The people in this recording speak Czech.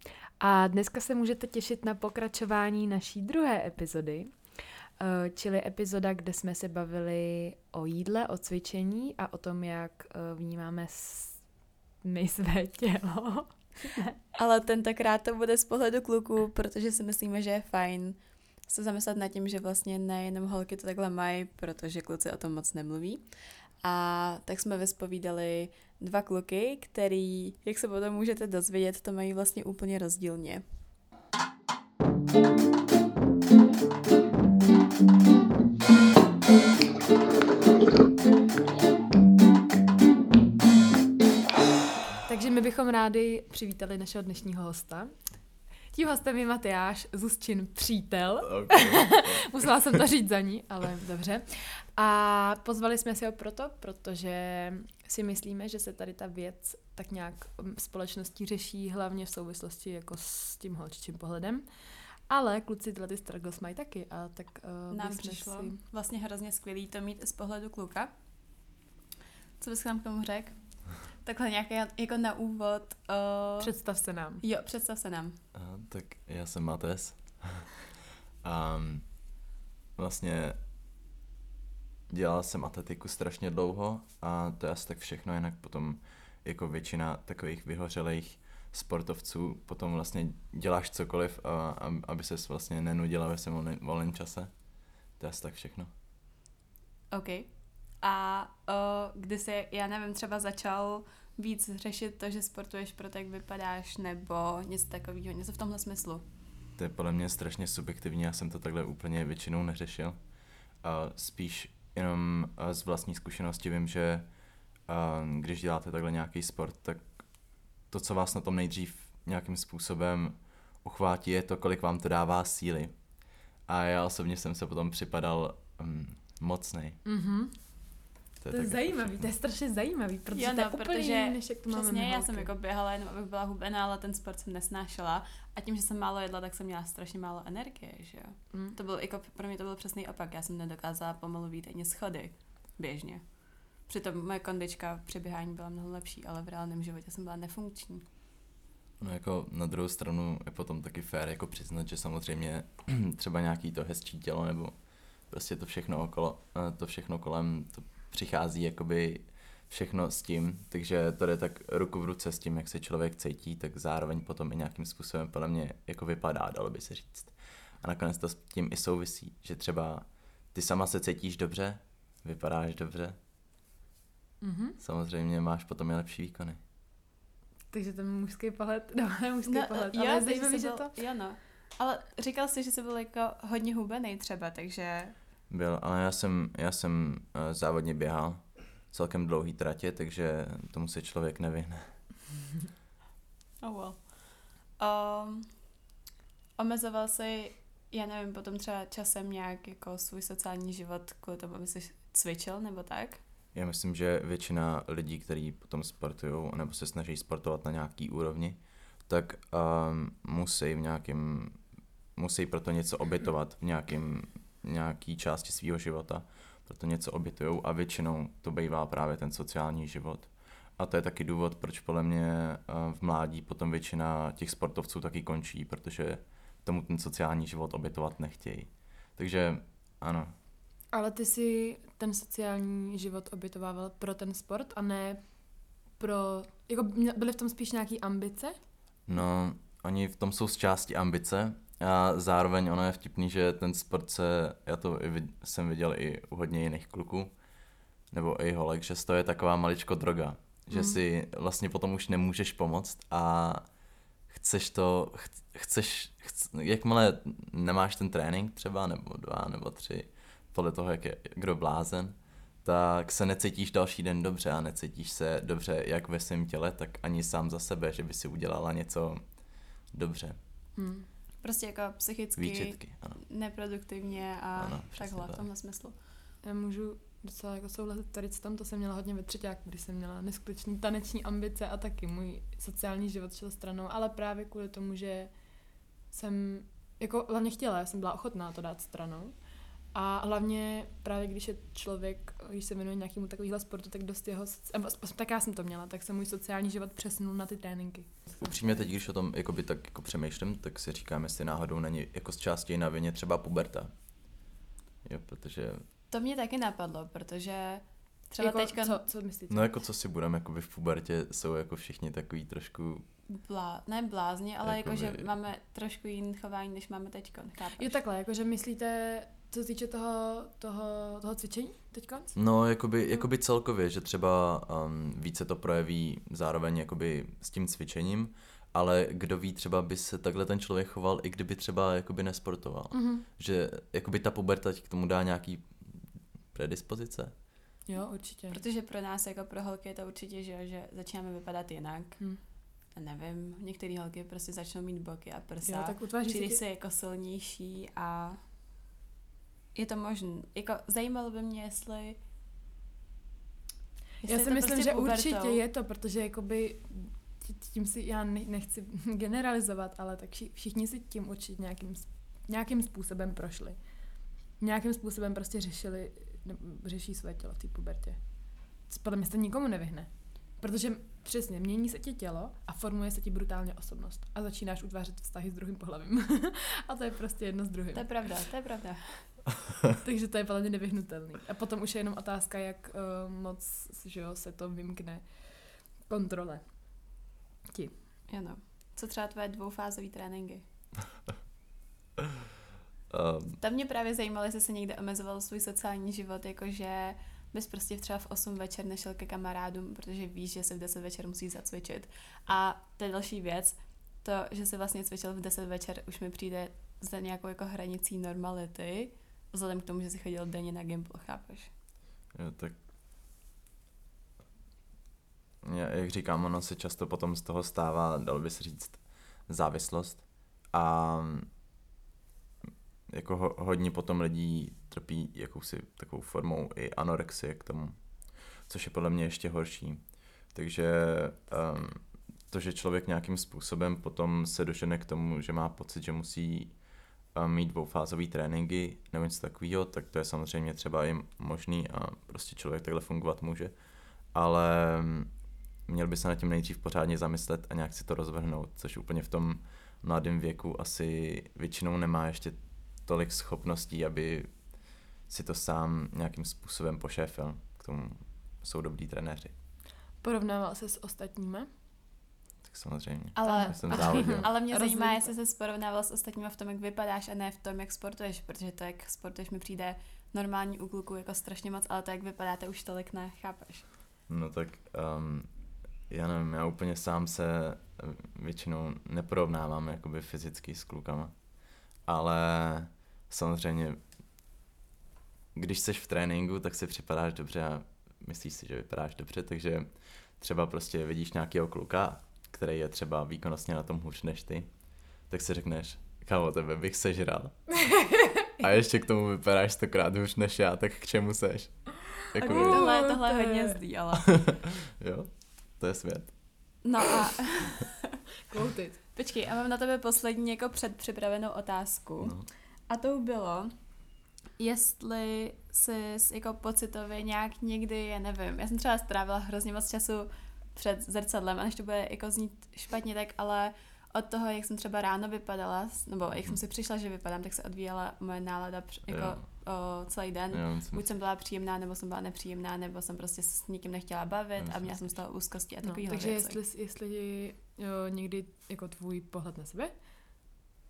A dneska se můžete těšit na pokračování naší druhé epizody, eh, čili epizoda, kde jsme se bavili o jídle, o cvičení a o tom, jak eh, vnímáme my své tělo. Ale tentokrát to bude z pohledu kluků, protože si myslíme, že je fajn se zamyslet nad tím, že vlastně nejenom holky to takhle mají, protože kluci o tom moc nemluví. A tak jsme vyspovídali dva kluky, který, jak se potom můžete dozvědět, to mají vlastně úplně rozdílně. Takže my bychom rádi přivítali našeho dnešního hosta, tím hostem je Matyáš, Zuzčin přítel. Okay. Musela jsem to říct za ní, ale dobře. A pozvali jsme si ho proto, protože si myslíme, že se tady ta věc tak nějak společností řeší hlavně v souvislosti jako s tím holčičím pohledem. Ale kluci tyhle ty struggles mají taky a tak uh, Nám přišlo si... vlastně hrozně skvělý to mít z pohledu kluka. Co bys nám k tomu řekl? Takhle nějaké jako na úvod. Uh... Představ se nám. Jo, představ se nám. Uh, tak já jsem Mates. um, vlastně dělal jsem atletiku strašně dlouho a to je asi tak všechno, jinak potom jako většina takových vyhořelých sportovců potom vlastně děláš cokoliv, a, a, aby ses vlastně nenudila ve svém volném čase. To je asi tak všechno. OK a uh, kdy jsi, já nevím, třeba začal víc řešit to, že sportuješ proto, jak vypadáš, nebo něco takového, něco v tomhle smyslu? To je podle mě strašně subjektivní, já jsem to takhle úplně většinou neřešil. Uh, spíš jenom uh, z vlastní zkušenosti vím, že uh, když děláte takhle nějaký sport, tak to, co vás na tom nejdřív nějakým způsobem uchvátí, je to, kolik vám to dává síly. A já osobně jsem se potom připadal um, mocnej. Mm-hmm. To je, to je zajímavý, to je strašně zajímavý, protože jo, no, to je úplně protože jiný, než jak to přesně, máme já jsem jako běhala jenom, abych byla hubená, ale ten sport jsem nesnášela a tím, že jsem málo jedla, tak jsem měla strašně málo energie, že jo. Mm. To byl, jako pro mě to byl přesný opak, já jsem nedokázala pomalu vít ani schody, běžně. Přitom moje kondička při běhání byla mnohem lepší, ale v reálném životě jsem byla nefunkční. No jako na druhou stranu je potom taky fér jako přiznat, že samozřejmě třeba nějaký to hezčí tělo nebo prostě to všechno okolo, eh, to všechno kolem, to přichází jakoby všechno s tím, takže to jde tak ruku v ruce s tím, jak se člověk cítí, tak zároveň potom i nějakým způsobem podle mě jako vypadá, dalo by se říct. A nakonec to s tím i souvisí, že třeba ty sama se cítíš dobře, vypadáš dobře, mm-hmm. samozřejmě máš potom i lepší výkony. Takže ten mužský pohled, no, mužský no, pohled, ale zajímavý, že to... Jo, no. Ale říkal jsi, že jsi byl jako hodně hubený třeba, takže byl, ale já jsem, já jsem uh, závodně běhal celkem dlouhý tratě, takže tomu se člověk nevyhne. oh well. Um, omezoval jsi, já nevím, potom třeba časem nějak jako svůj sociální život kvůli tomu, aby jsi cvičil nebo tak? Já myslím, že většina lidí, kteří potom sportují nebo se snaží sportovat na nějaký úrovni, tak um, musí v nějakém, musí proto něco obětovat v nějakém nějaký části svého života, proto něco obětují a většinou to bývá právě ten sociální život. A to je taky důvod, proč podle mě eh, v mládí potom většina těch sportovců taky končí, protože tomu ten sociální život obětovat nechtějí. Takže ano. Ale ty si ten sociální život obětovával pro ten sport a ne pro... Jako byly v tom spíš nějaký ambice? No, oni v tom jsou z části ambice, a zároveň ono je vtipný, že ten sport se, já to i vid, jsem viděl i u hodně jiných kluků, nebo i holek, že to je taková maličko droga, že mm. si vlastně potom už nemůžeš pomoct a chceš to, chceš, chc, jakmile nemáš ten trénink třeba, nebo dva, nebo tři, podle toho, jak je kdo blázen, tak se necítíš další den dobře a necítíš se dobře jak ve svém těle, tak ani sám za sebe, že by si udělala něco dobře. Hmm. Prostě jako psychicky Výčetky, ano. neproduktivně a ano, takhle v tomhle smyslu. Já můžu docela jako souhlasit tady s tom, to jsem měla hodně ve třetíku, když jsem měla neskutečný taneční ambice a taky můj sociální život šel stranou, ale právě kvůli tomu, že jsem jako hlavně chtěla, já jsem byla ochotná to dát stranou A hlavně právě když je člověk, když se věnuje nějakému takovýhle sportu, tak dost jeho, tak já jsem to měla, tak se můj sociální život přesunul na ty tréninky. Upřímně teď, když o tom jakoby, tak jako přemýšlím, tak si říkám, jestli náhodou není jako z části na vině třeba puberta. Jo, protože... To mě taky napadlo, protože třeba jako, teďka... Co, co myslíte? No jako co si budeme, jako v pubertě jsou jako všichni takový trošku Blá, ne blázně, ale jako, že máme trošku jiný chování, než máme teď? Je takhle, jakože myslíte, co se týče toho, toho, toho cvičení teď? No, jakoby, jakoby celkově, že třeba um, více to projeví zároveň jakoby s tím cvičením, ale kdo ví, třeba by se takhle ten člověk choval, i kdyby třeba jakoby nesportoval. Mm-hmm. Že jakoby ta puberta k tomu dá nějaký predispozice. Jo, určitě. Protože pro nás jako pro holky je to určitě, že, že začínáme vypadat jinak. Hmm nevím, některé holky prostě začnou mít boky a prsa. Jo, tak utváří Přijde se jako silnější a je to možné. Jako zajímalo by mě, jestli já si myslím, prostě že pubertou. určitě je to, protože jakoby tím si, já nechci generalizovat, ale tak všichni si tím určitě nějakým, nějakým způsobem prošli. Nějakým způsobem prostě řešili, řeší své tělo v té pubertě. Podle mě se nikomu nevyhne. Protože přesně, mění se ti tělo a formuje se ti brutálně osobnost. A začínáš utvářet vztahy s druhým pohlavím. a to je prostě jedno s druhým. To je pravda, to je pravda. Takže to je podle mě nevyhnutelný. A potom už je jenom otázka, jak uh, moc že jo, se to vymkne kontrole. Ti. Ano. Co třeba tvoje dvoufázové tréninky? um. Tam mě právě zajímalo, jestli se někde omezoval svůj sociální život, jakože bys prostě třeba v 8 večer nešel ke kamarádům, protože víš, že se v 10 večer musí zacvičit. A to je další věc, to, že se vlastně cvičil v 10 večer, už mi přijde za nějakou jako hranicí normality, vzhledem k tomu, že jsi chodil denně na Gimpl, chápeš? Jo, tak já, jak říkám, ono se často potom z toho stává, dal by se říct, závislost. A jako ho, hodně potom lidí trpí jakousi takovou formou i anorexie k tomu, což je podle mě ještě horší. Takže um, to, že člověk nějakým způsobem potom se dožene k tomu, že má pocit, že musí mít dvoufázové tréninky nebo něco takového, tak to je samozřejmě třeba i možný a prostě člověk takhle fungovat může. Ale um, měl by se nad tím nejdřív pořádně zamyslet a nějak si to rozvrhnout, což úplně v tom mladém věku asi většinou nemá ještě tolik schopností, aby si to sám nějakým způsobem pošéfil. K tomu jsou dobrý trenéři. Porovnával se s ostatními? Tak samozřejmě. Ale, jsem ale mě zajímá, jestli se porovnával s ostatními v tom, jak vypadáš a ne v tom, jak sportuješ, protože to, jak sportuješ, mi přijde normální u kluků jako strašně moc, ale to, jak vypadáte, už tolik nechápeš. No tak um, já nevím, já úplně sám se většinou neporovnávám jakoby fyzicky s klukama, ale samozřejmě když jsi v tréninku, tak si připadáš dobře a myslíš si, že vypadáš dobře, takže třeba prostě vidíš nějakého kluka, který je třeba výkonnostně na tom hůř než ty, tak si řekneš, kámo, tebe bych sežral. A ještě k tomu vypadáš stokrát hůř než já, tak k čemu seš? Jako tohle, tohle je hodně zdý, ale... jo, to je svět. No a... Kloutit. Počkej, a mám na tebe poslední jako předpřipravenou otázku. No. A to bylo, jestli jsi jako pocitově nějak někdy, já nevím, já jsem třeba strávila hrozně moc času před zrcadlem a než to bude jako znít špatně, tak ale od toho, jak jsem třeba ráno vypadala, nebo jak jsem si přišla, že vypadám, tak se odvíjela moje nálada jako o, celý den. Jo, myslím. Buď jsem byla příjemná, nebo jsem byla nepříjemná, nebo jsem prostě s nikým nechtěla bavit a měla jsem z toho úzkosti a no, Takže věci. jestli, jestli jo, někdy jako tvůj pohled na sebe